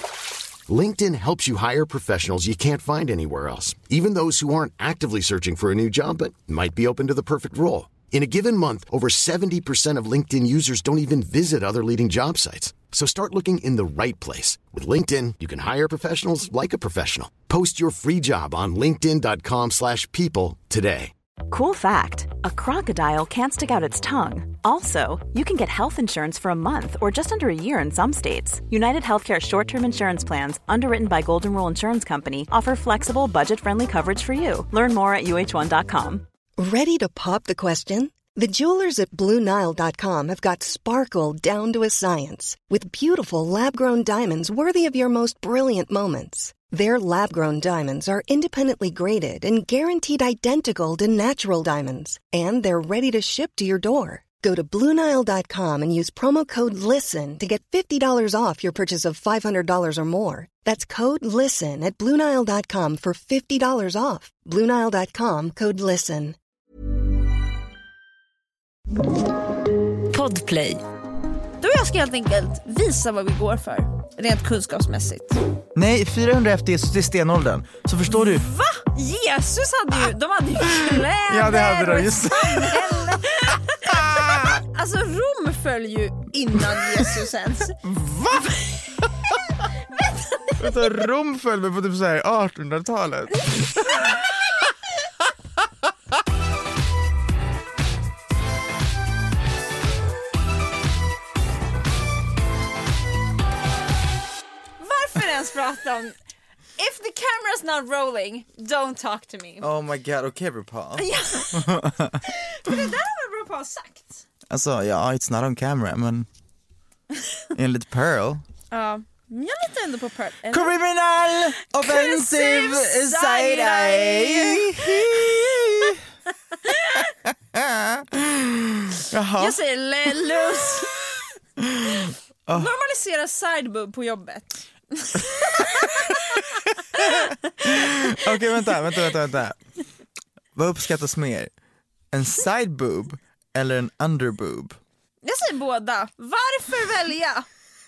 LinkedIn helps you hire professionals you can't find anywhere else, even those who aren't actively searching for a new job but might be open to the perfect role. In a given month, over 70% of LinkedIn users don't even visit other leading job sites. So start looking in the right place. With LinkedIn, you can hire professionals like a professional. Post your free job on linkedin.com/people slash people today. Cool fact a crocodile can't stick out its tongue. Also, you can get health insurance for a month or just under a year in some states. United Healthcare short term insurance plans, underwritten by Golden Rule Insurance Company, offer flexible, budget friendly coverage for you. Learn more at uh1.com. Ready to pop the question? The jewelers at BlueNile.com have got sparkle down to a science with beautiful lab grown diamonds worthy of your most brilliant moments. Their lab grown diamonds are independently graded and guaranteed identical to natural diamonds, and they're ready to ship to your door. Go to BlueNile.com and use promo code LISTEN to get $50 off your purchase of $500 or more. That's code LISTEN at BlueNile.com for $50 off. BlueNile.com code LISTEN. Podplay. Du och jag ska helt enkelt visa vad vi går för, rent kunskapsmässigt. Nej, 400 efter Jesus, det är stenåldern. Så förstår du? Va? Jesus hade ju, de hade ju kläder Ja, det hade de, och just det. samhälle. Alltså Rom föll ju innan Jesus ens. Va? Vänta, Alltså, Rom föll mig på typ så här 1800-talet. Varför ens prata om If the camera's not rolling, don't talk to me. Oh my god, okej okay, RuPaul. För det där har väl RuPaul sagt? Alltså, ja, it's not on camera, men enligt Pearl. Ja, men jag litar ändå på Pearl. Eller? Criminal offensive side eye. Jaha, Jag säger let loose. Ah. Normalisera sideboob på jobbet. okej vänta, vänta, vänta, vänta. Vad uppskattas mer? En side boob eller en underboob? Jag säger båda. Varför välja?